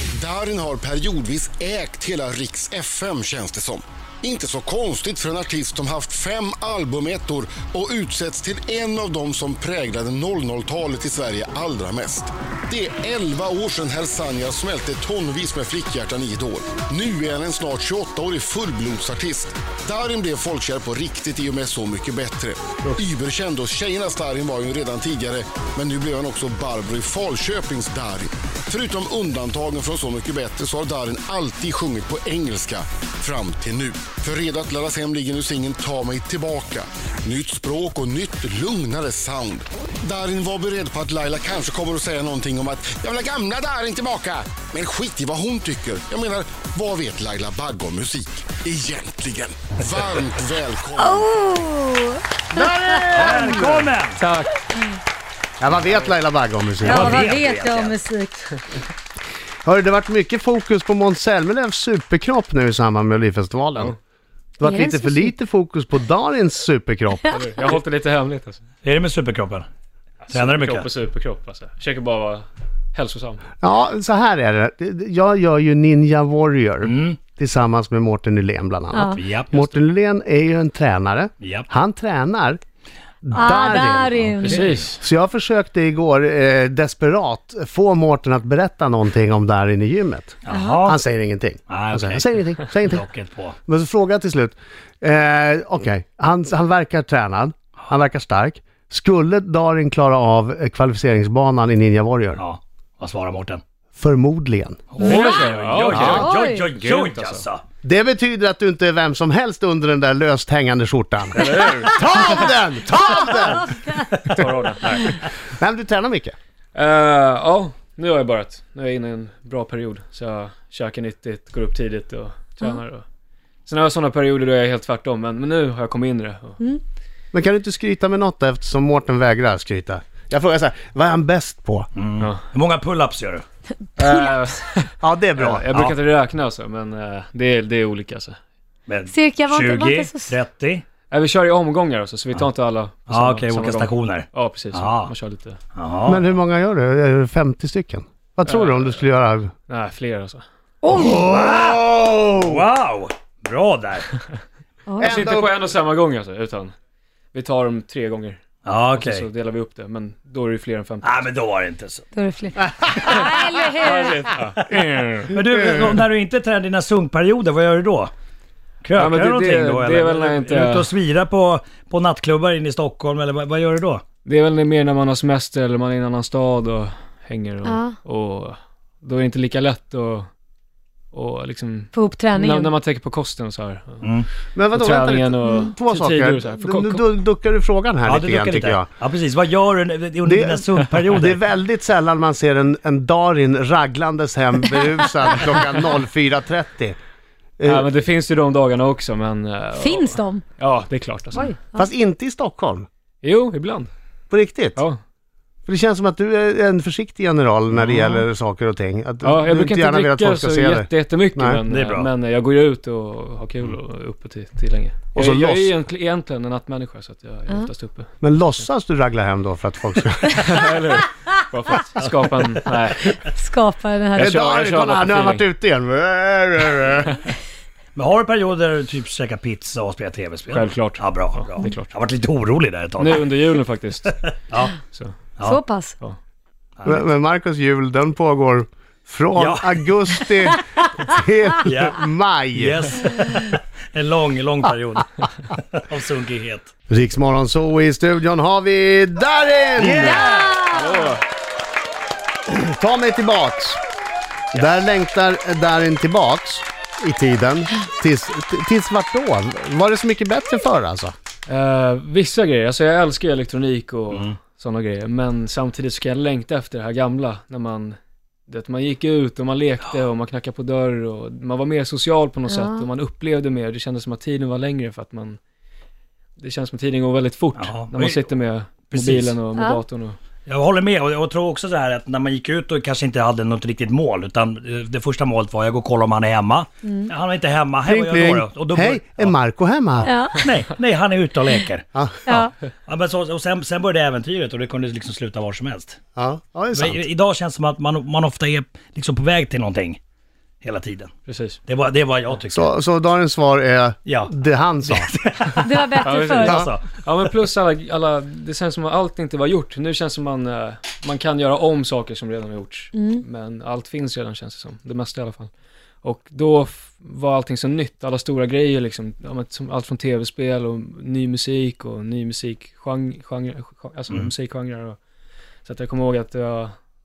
Darin har periodvis ägt hela Riks FM känns det som. Inte så konstigt för en artist som haft fem albumettor och utsätts till en av dem som präglade 00-talet i Sverige allra mest. Det är 11 år sedan herr Sanja smälte tonvis med flickhjärtan i Idol. Nu är han en snart 28-årig fullblodsartist. Darin blev folkkär på riktigt i och med Så mycket bättre. Überkänd och tjejernas Darin var ju redan tidigare, men nu blev han också Barbro i Falköpings Darin. Förutom undantagen från Så mycket bättre så har Darin alltid sjungit på engelska fram till nu. För redo att laddas hem ligger nu singeln Ta mig tillbaka. Nytt språk och nytt lugnare sound. Darin var beredd på att Laila kanske kommer att säga någonting om att jag vill ha gamla Darin tillbaka. Men skit i vad hon tycker. Jag menar, vad vet Laila Bagge om musik? Egentligen. Varmt välkommen. Välkommen! Tack. Ja, vad vet Laila Bagge om musik? Ja, vad vet vet, du jag egentligen? om musik? Hörru, det har varit mycket fokus på Måns Zelmerlöws superkropp nu i samband med Melodifestivalen. Det Är har varit den lite så för lite fokus på Darins superkropp. Jag har hållit det lite hemligt alltså. Är det med superkroppen? Tränar du Kropp och mycket? superkropp alltså. Jag Försöker bara vara hälsosam. Ja, så här är det. Jag gör ju Ninja Warrior Mm. tillsammans med Mårten Nylén bland annat. Japp. Mårten Nylén är ju en tränare. Japp. Han tränar Ah, Darin. Darin. Precis. Så jag försökte igår eh, desperat få Mårten att berätta någonting om Darin i gymmet. Jaha. Han säger ingenting. Ah, Han säger, okej. jag säger ingenting, säger ingenting. Locket på. Men så frågade jag till slut. Eh, Okej, han, han verkar tränad. Han verkar stark. Skulle Darin klara av eh, kvalificeringsbanan i Ninja Warrior? Ja. Vad svarar Mårten? Förmodligen. Oj, ja. oj, oj, oj, oj, Grymt, alltså. alltså. Det betyder att du inte är vem som helst under den där löst hängande skjortan. ta av den! Ta av den! Tar av den. Nej. Nej, men du tränar mycket. Eh, Ja, nu har jag börjat. Nu är jag inne i en bra period. Så jag käkar nyttigt, går upp tidigt och tränar. Och... Sen har jag sådana perioder då jag är helt tvärtom. Men, men nu har jag kommit in i det. Och... Men kan du inte skryta med något då, eftersom Mårten vägrar skryta? Jag frågar så här, vad är han bäst på? Hur många pull-ups gör du? Eh, Ja, det är bra. jag brukar inte räkna alltså, men eh, det, är, det är olika alltså. Men Cirka, var inte, var 20, inte så... 30? Eh, vi kör i omgångar alltså, så vi tar inte alla på Ja, okej, samma olika gång. stationer. Ja, precis. Ja. Man kör lite... Ja. Jaha. Men hur många gör du? Är det 50 stycken? Vad tror du om du skulle göra? Nej, fler alltså. Wow! Bra där. Kanske Alltså, inte på en och samma gång alltså, utan vi tar dem tre gånger. Ja, och okej. Så delar vi upp Alltså, det, men då är det fler än 50. Nej, men då var det inte så. Då är det fler. Ja, Eller hur? Men du, när du inte tränar dina sunkperioder, vad gör du då? Krökar Ja, men du det- någonting det- då det är eller? väl när jag inte- Är du ute och svira på, på nattklubbar inne i Stockholm eller vad, vad gör du då? Det är väl mer när man har semester eller man är i en annan stad och hänger och, Ja. och då är det inte lika lätt och, och liksom Få ihop när, när träningen. man tänker på kosten och så här. Mm. Men vadå, Och vänta lite. Mm, träningen och Två tider och så här. saker. För ko- Nu ko- du, duckar du frågan här lite du duckar grann tycker jag. Ja, precis. Vad gör du under under dina det är sunkperioder? väldigt sällan man ser en, en Darin raglandes hem berusad klockan 04.30. Eh, ja, men det finns ju de dagarna också men... eh, Finns de? Ja, det är klart alltså. Oj. Fast inte i Stockholm. Jo, ibland. På riktigt. Ja. För det känns som att du är en försiktig general när det gäller saker och ting. Att ja du jag brukar gärna inte vill att dricka folk ska så se dig. jätte, jättemycket Nej, men, eh, det är bra. men jag går ju ut och har kul och är uppe till, till länge. Mm. Och så jag, jag är loss. egentligen, egentligen en nattmänniska så att jag är oftast uppe. Men låtsas du ragla hem då för att folk ska... Eller hur? Bara för att skapa en... Nej. Skapa den här... Jag kör- jag Darin, kör kolla här, alla nu har han varit feeling. ute igen. Men har du perioder där du typ käkar pizza och spelar tv-spel? Självklart. Ja, bra. bra. det är klart. Jag har varit lite orolig där ett tag. Nu under julen faktiskt. ja. Så. Så pass. Men men Marcus jul, den pågår från Ja. augusti till Ja. maj. Yes. en lång, lång period av sunkighet. Riksmorgon så i studion har vi Darin! Ta mig tillbaks. Där längtar Darin tillbaks i tiden. Tills, t- tills vart då? Var det så mycket bättre förr alltså? Eh, vissa grejer, alltså jag älskar ju elektronik och Mm. sådana grejer. Men samtidigt så kan jag längta efter det här gamla. När man, du vet, man gick ut och man lekte och man knackade på dörr och man var mer social på något Ja. sätt. Och man upplevde mer. Det kändes som att tiden var längre för att man, det känns som att tiden går väldigt fort. Ja, När man och- sitter med Precis. mobilen och med Ja. datorn och, Jag håller med och jag tror också så här att när man gick ut och kanske inte hade något riktigt mål utan eh, det första målet var jag går och kollar om han är hemma. Han är inte hemma, hej Pling, vad gör jag då pling. då? Och då Hej, är bör- ja. Marco hemma? Ja. Nej, nej, han är ute och leker. Ja, Ja. Ja, men så, och sen, sen började äventyret och det kunde liksom sluta var som helst. ja, ja det är Men, sant. i- idag känns det som att man, man ofta är liksom på väg till någonting hela tiden. Precis. Det var, det var jag tycker. Så, så dagens svar är Ja. det han sa. Det var bättre precis. förr. Alltså, Ja men plus alla, alla, det känns som att allt inte var gjort. Nu känns det som att man, eh, man kan göra om saker som redan har gjorts. Mm. Men allt finns redan känns det som. Det mesta i alla fall. Och då f- var allting så nytt. Alla stora grejer liksom. Ja, men som Allt från tv-spel och ny musik och ny musikgenre, genre, genre- alltså musikgenrer. Och, så att jag kommer ihåg att jag